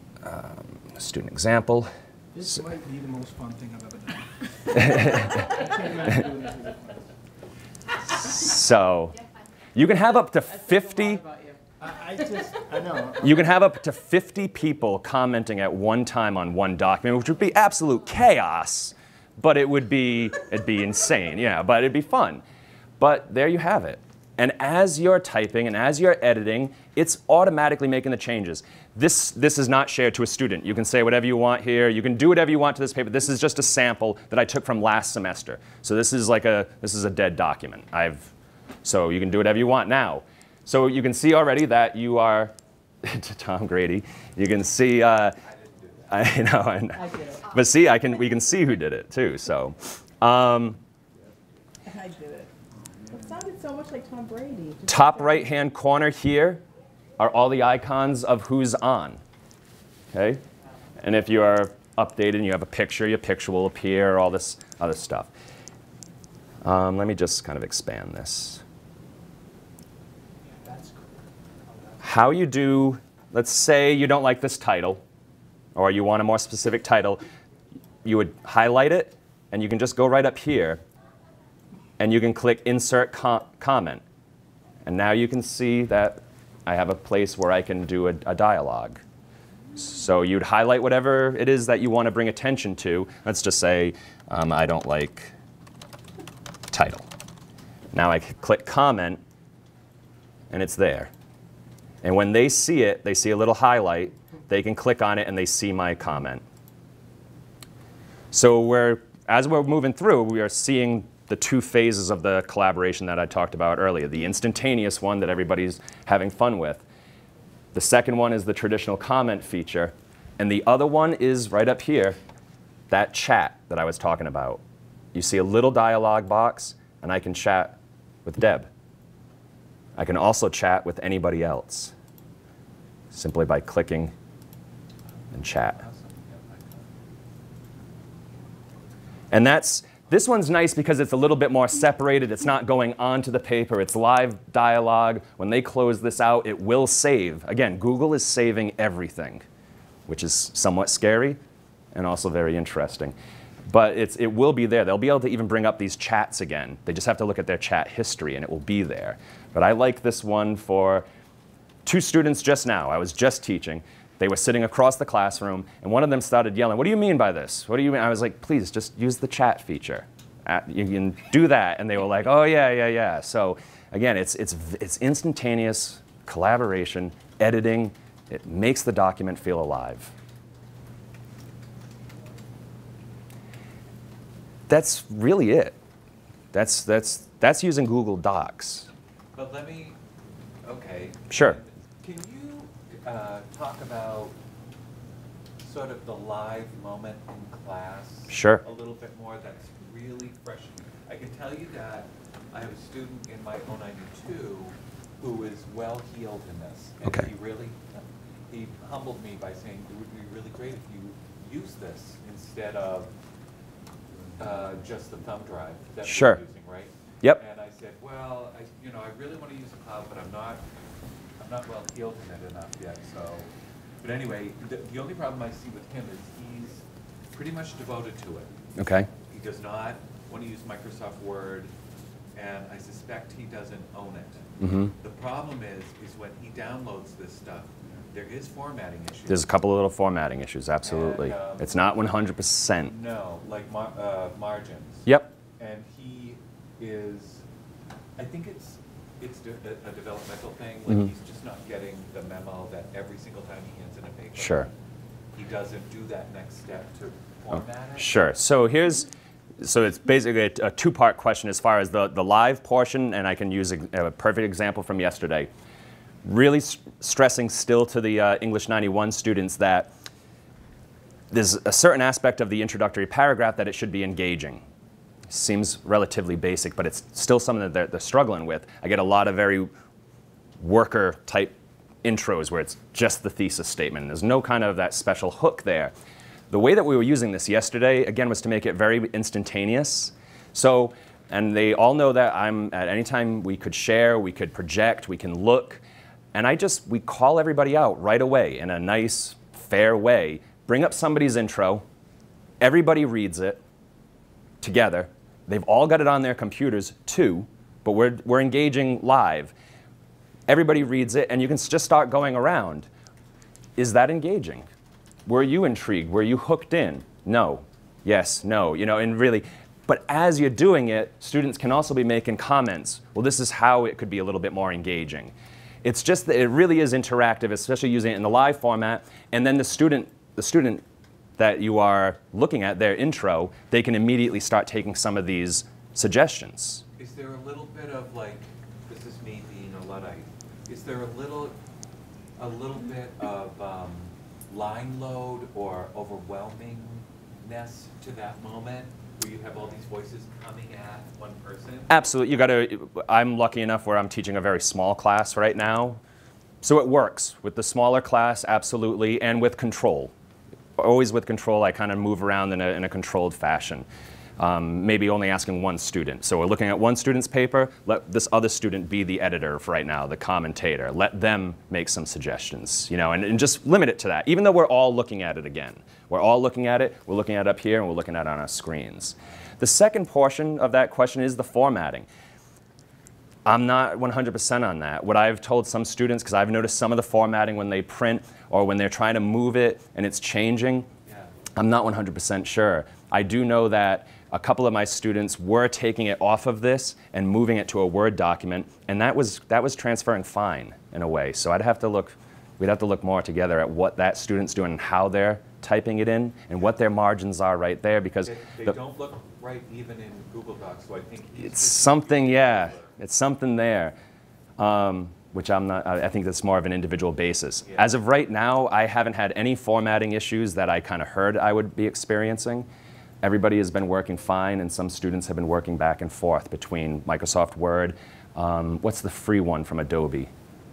Um, student example. This might be the most fun thing I've ever done. I can't imagine doing this as a class. So you can have up to That says a lot 50. I, I just, I know. you can have up to 50 people commenting at one time on one document, which would be absolute chaos, but it would be, it'd be insane, yeah, but it'd be fun. But there you have it. And as you're typing and as you're editing, it's automatically making the changes. This, this is not shared to a student. You can say whatever you want here. You can do whatever you want to this paper. This is just a sample that I took from last semester. So this is like a, this is a dead document. I've, so you can do whatever you want now. So you can see already that you are, to Tom Grady, you can see, uh, I know, I did it. but see, I can, we can see who did it too. So, um, I did it. It sounded so much like Tom Brady. top right hand corner here are all the icons of who's on. Okay? And if you are updated and you have a picture, your picture will appear, all this other stuff. Um, let me just kind of expand this. How you do, let's say you don't like this title, or you want a more specific title, you would highlight it, and you can just go right up here, and you can click Insert com- Comment. And now you can see that I have a place where I can do a, a dialogue. So you'd highlight whatever it is that you want to bring attention to. Let's just say um, I don't like title. Now I click Comment, and it's there. And when they see it, they see a little highlight, they can click on it and they see my comment. So we're, as we're moving through, we are seeing the two phases of the collaboration that I talked about earlier. The instantaneous one that everybody's having fun with. The second one is the traditional comment feature. And the other one is right up here, that chat that I was talking about. You see a little dialog box, and I can chat with Deb. I can also chat with anybody else simply by clicking and chat. And that's this one's nice because it's a little bit more separated. It's not going onto the paper. It's live dialogue. When they close this out, it will save. Again, Google is saving everything, which is somewhat scary and also very interesting. But it will be there. They'll be able to even bring up these chats again. They just have to look at their chat history and it will be there. But I like this one for two students just now. I was just teaching. They were sitting across the classroom, and one of them started yelling, What do you mean by this? What do you mean? I was like, Please, just use the chat feature. Uh, You can do that. And they were like, Oh, yeah, yeah, yeah. So, again, it's, it's, it's instantaneous collaboration, editing. It makes the document feel alive. That's really it. That's, that's, that's using Google Docs. But let me, okay. Sure. Uh, talk about sort of the live moment in class? Sure. A little bit more that's really fresh. I can tell you that I have a student in my 092 who is well-heeled in this. Okay. And he really, he humbled me by saying, it would be really great if you use this instead of uh, just the thumb drive that Sure. we're using, right? Yep. And I said, well, I, you know, I really want to use the cloud, but I'm not, not well heeled in it enough yet, so. But anyway, the, the only problem I see with him is he's pretty much devoted to it. Okay? He does not want to use Microsoft Word, and I suspect he doesn't own it. Mm-hmm. The problem is, is when he downloads this stuff, there is formatting issues. There's a couple of little formatting issues, absolutely. And, um, It's not 100%. No, like mar- uh, margins. Yep. And he is, I think it's, it's de- a developmental thing, like Mhm. he's just not getting the memo that every single time he hands in a paper. Sure. He doesn't do that next step to Oh, format it. Sure. So here's, so it's basically a, a two-part question as far as the, the live portion, and I can use a, a perfect example from yesterday. Really s- stressing still to the uh, English 91 students that there's a certain aspect of the introductory paragraph that it should be engaging. Seems relatively basic, but it's still something that they're, they're struggling with. I get a lot of very worker type intros where it's just the thesis statement. There's no kind of that special hook there. The way that we were using this yesterday, again, was to make it very instantaneous. So, and they all know that I'm at any time we could share, we could project, we can look. And I just, we call everybody out right away in a nice, fair way. Bring up somebody's intro, everybody reads it together. They've all got it on their computers too, but we're, we're engaging live everybody reads it, and you can just start going around. Is that engaging? Were you intrigued? Were you hooked in? No. Yes, no. You know, and really, but as you're doing it, students can also be making comments. Well, this is how it could be a little bit more engaging. It's just that it really is interactive, especially using it in the live format. And then the student, the student that you are looking at, their intro, they can immediately start taking some of these suggestions. Is there a little bit of like, this is me being a Luddite, is there a little, a little bit of um, line load or overwhelmingness to that moment? Where you have all these voices coming at one person? Absolutely. You got to. I'm lucky enough where I'm teaching a very small class right now, so it works with the smaller class, absolutely, and with control. Always with control, I kind of move around in a, in a controlled fashion. Um, maybe only asking one student. So we're looking at one student's paper. Let this other student be the editor for right now, the commentator. Let them make some suggestions, you know, and, and just limit it to that. Even though we're all looking at it again, we're all looking at it. We're looking at it up here, and we're looking at it on our screens. The second portion of that question is the formatting. I'm not 100% on that. What I've told some students, because I've noticed some of the formatting when they print or when they're trying to move it and it's changing, Yeah. I'm not 100% sure. I do know that a couple of my students were taking it off of this and moving it to a Word document, and that was, that was transferring fine in a way. So I'd have to look, we'd have to look more together at what that student's doing and how they're typing it in and what their margins are right there because They, they the- don't look right even in Google Docs, so I think it's something, yeah, it's something there, um, which I'm not, I think that's more of an individual basis. Yeah. As of right now, I haven't had any formatting issues that I kind of heard I would be experiencing. Everybody has been working fine, and some students have been working back and forth between Microsoft Word. Um, what's the free one from Adobe?